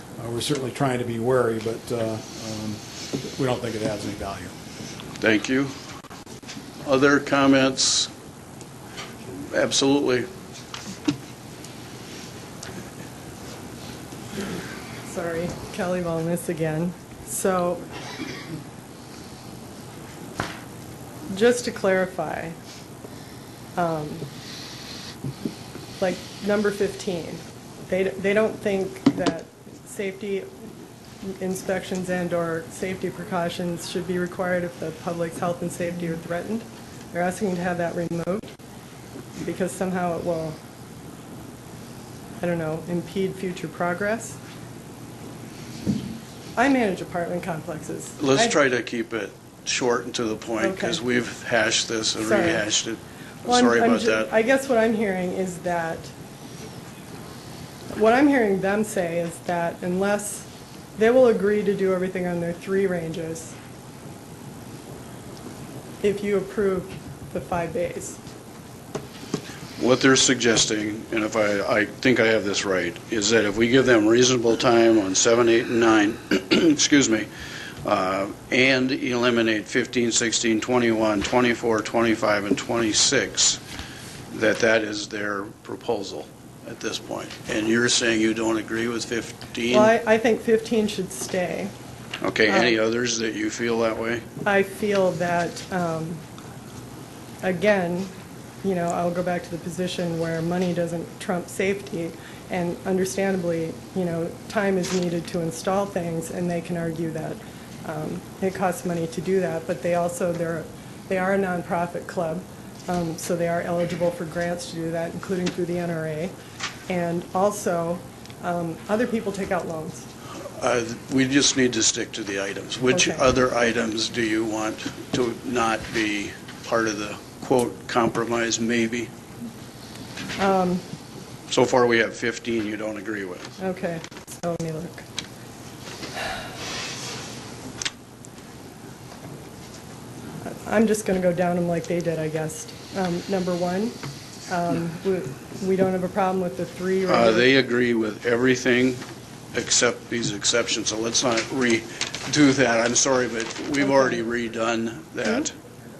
uh, We're certainly trying to be wary, but uh, um, we don't think it adds any value. Thank you. Other comments? Absolutely. Sorry, Kelly Wellness again. So, just to clarify, um, like number 15, they, they don't think that safety inspections and/or safety precautions should be required if the public's health and safety are threatened. They're asking to have that removed because somehow it will, I don't know, impede future progress. I manage apartment complexes. I- Let's try to keep it short and to the point, because Okay. we've hashed this and Sorry. rehashed it. Well, I'm- Sorry I'm about ju- that. I guess what I'm hearing is that, what I'm hearing them say is that unless, they will agree to do everything on their three ranges if you approve the five bays. What they're suggesting, and if I, I think I have this right, is that if we give them reasonable time on seven, eight, and nine, excuse me, uh, and eliminate 15, 16, 21, 24, 25, and 26, that that is their proposal at this point. And you're saying you don't agree with 15? Well, I- I think 15 should stay. Okay, any Um, others that you feel that way? I feel that, um, again, you know, I'll go back to the position where money doesn't trump safety, and understandably, you know, time is needed to install things, and they can argue that um, it costs money to do that, but they also, they're, they are a nonprofit club, um, so they are eligible for grants to do that, including through the NRA. And also, um, other people take out loans. Uh, We just need to stick to the items. Which Okay. other items do you want to not be part of the quote compromise, maybe? Um. So far, we have 15 you don't agree with. Okay, so let me look. I'm just going to go down them like they did, I guess. Um, Number one, um, we- we don't have a problem with the three. Uh, regular- They agree with everything except these exceptions, so let's not redo that. I'm sorry, but we've Okay. already redone that.